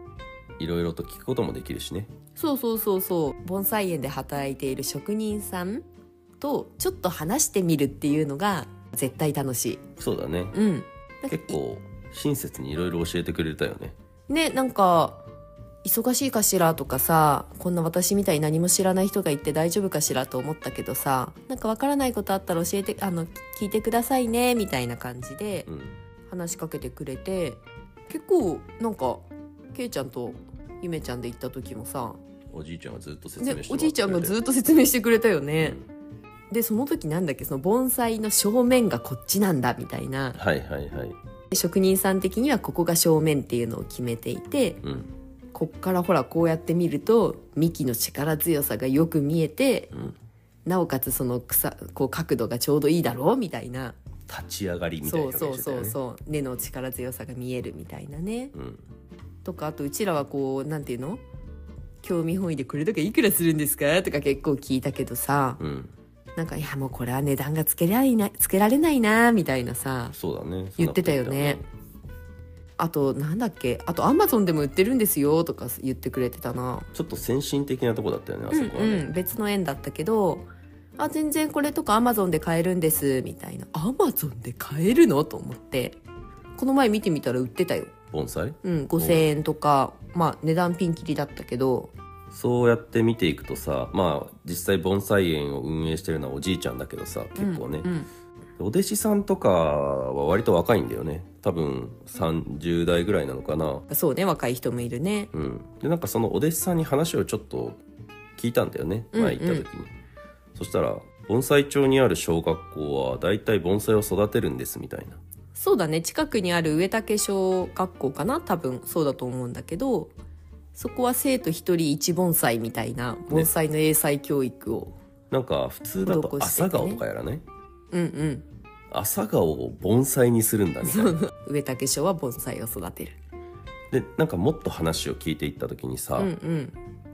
いろいろと聞くこともできるしねそうそうそうそう盆栽園で働いている職人さんとちょっと話してみるっていうのが絶対楽しいそうだねうんなんか結構親切にいろいろ教えてくれたよねねなんか忙しいかしらとかさこんな私みたいに何も知らない人がいて大丈夫かしらと思ったけどさなんかわからないことあったら教えてあの聞いてくださいねみたいな感じでうん話しかけてくれて結構なんかけいちゃんとゆめちゃんで行った時もさおじいちゃんがずっと説明してもらでっておじいちゃんがずっっと説明してくれたよね、でその時なんだっけその盆栽の正面がこっちなんだみたいなはいはいはいで職人さん的にはここが正面っていうのを決めていてうんこっからほらこうやって見ると幹の力強さがよく見えてうんなおかつその草こう角度がちょうどいいだろうみたいな立ち上がりみたいそなう感そうじだそようねそう根の力強さが見えるみたいなねうんとかあとうちらはこうなんていうの興味本位でこれだけいくらするんですかとか結構聞いたけどさうんなんかいやもうこれは値段がつけられないつけられないなみたいなさそうだね言ってたよねあとなんだっけあとアマゾンでも売ってるんですよとか言ってくれてたなちょっと先進的なとこだったよねあうんそこはねうん別の園だったけどあ全然これとかアマゾンで買えるんですみたいなアマゾンで買えるのと思ってこの前見てみたら売ってたよ盆栽うん、5,000円とか、まあ、値段ピンキリだったけどそうやって見ていくとさまあ実際盆栽園を運営してるのはおじいちゃんだけどさ結構ね、うんお弟子さんとかは割と若いんだよね多分30代ぐらいなのかなそうね若い人もいるねうんでなんかそのお弟子さんに話をちょっと聞いたんだよねうんうん前行った時に、そしたら盆栽町にある小学校は大体盆栽を育てるんですみたいなそうだね近くにある上竹小学校かな多分そうだと思うんだけどそこは生徒一人一盆栽みたいな盆栽の英才教育を、なんか普通だ施として朝ね顔とかやらないうん朝顔を盆栽にするんだみたいなうん上竹小は盆栽を育てるでなんかもっと話を聞いていった時にさ、うんういん